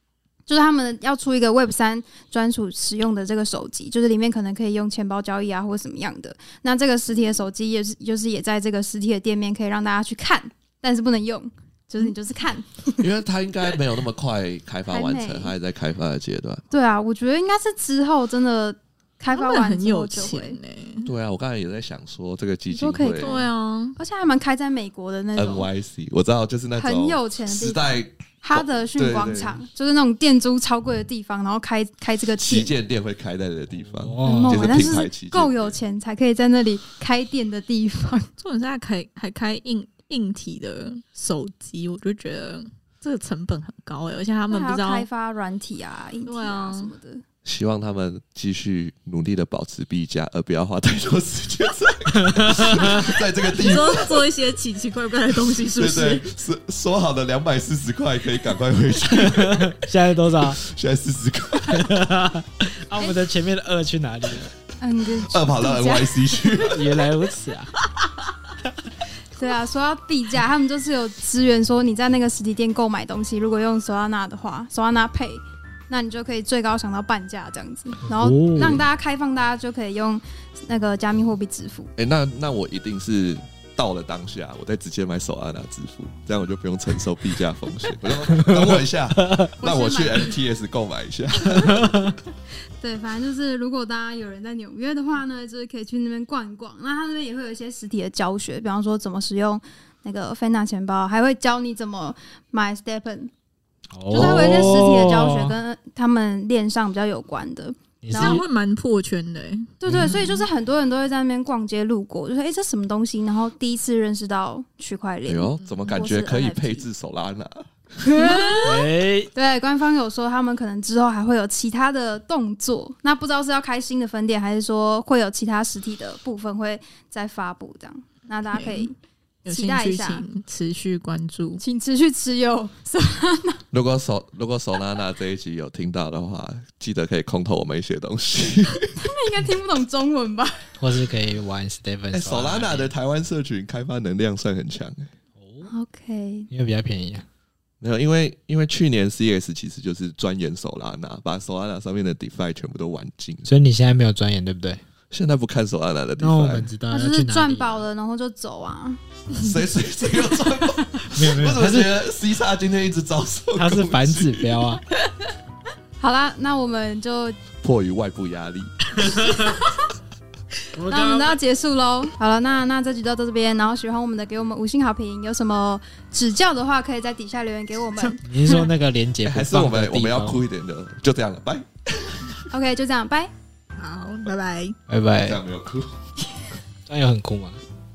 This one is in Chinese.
就是他们要出一个 Web 三专属使用的这个手机，就是里面可能可以用钱包交易啊，或者什么样的。那这个实体的手机也是，就是也在这个实体的店面可以让大家去看，但是不能用，就是你就是 看。 因为它应该没有那么快开发完还成，没它还在开发的阶段。对啊，我觉得应该是之后真的开发他们完很之有后就钱会，呢、对啊，我刚才也在想说这个基金你说可以会对啊，而且还蛮开在美国的那种 NYC，我知道就是那很种有钱的地时方，代哈德逊广场就是那种店租超贵的地方，然后开开这个旗店。舰店会开在的地方。很猛就哇，啊！是但嗯品牌旗是舰够有钱才可以在那里开店的地方，重点是他开还开硬硬体的手机，我就觉得这个成本很高哎、而且 他他们不知道啊开发软体啊、硬体对啊啊什么的。希望他们继续努力的保持币价，而不要花太多时间在 在这个你地方。说 做一些奇奇怪怪的东西，是不对是？对，说说好的两百四十块可以赶快回去，现在多少？啊，现在四十块，我们的前面的二去哪里了？嗯，对二啊跑到币价 NYC 去。 原来如此啊！对啊，说到币价，他们就是有资源说你在那个实体店购买东西，如果用 Solana 的话，Solana Pay，那你就可以最高想到半价这样子，然后哦让大家开放，大家就可以用那个加密货币支付。哎、那那我一定是到了当下，我再直接买手安娜支付，这样我就不用承受币价风险。我说等 我一下，让我去 MTS 购买一下。对，反正就是如果大家有人在纽约的话呢，就是可以去那边逛一逛。那他那边也会有一些实体的教学，比方说怎么使用那个菲娜钱包，还会教你怎么买 Stepen，、就是它会有一些实体的教学哦跟他们链上比较有关的。你这是样会蛮破圈的、欸，对对，所以就是很多人都会在那边逛街路过，就说哎、诶这什么东西，然后第一次认识到区块哎链。呦，怎么感觉可以配置手拉娜？ 哎，对，官方有说他们可能之后还会有其他的动作，那不知道是要开新的分店，还是说会有其他实体的部分会再发布这样。那大家可以有期兴待一趣下请持续关注。嗯请持续持有。如果手如果手拉娜这一集有听到的话，记得可以空投我们一些东西。应该听不懂中文吧？或是可以玩 Steven 哎、手拉娜 Solana 的台湾社群开发能量算很强、哎 OK，因为比较便宜啊。没有，因为因为去年 CS 其实就是钻研手拉娜，把手拉娜上面的 DeFi 全部都玩尽。所以你现在没有钻研，对不对？现在不看手拉娜的那我们 DeFi，知道他要就去是哪里赚饱，了，然后就走啊。谁谁谁又赚爆？没有没我有，怎么它觉是得 C 叉今天一直遭受？它是反指标啊。好啦，那我们就迫于外部压力。我那我们都要结束喽。好了，那那这局就到这边。然后喜欢我们的，给我们五星好评。有什么指教的话，可以在底下留言给我 们。你是说那个连接欸还是我们我们要？酷一点的，就这样了，拜。 OK，就这样，拜。好，拜拜。拜这拜，样没有哭。钻研很酷吗？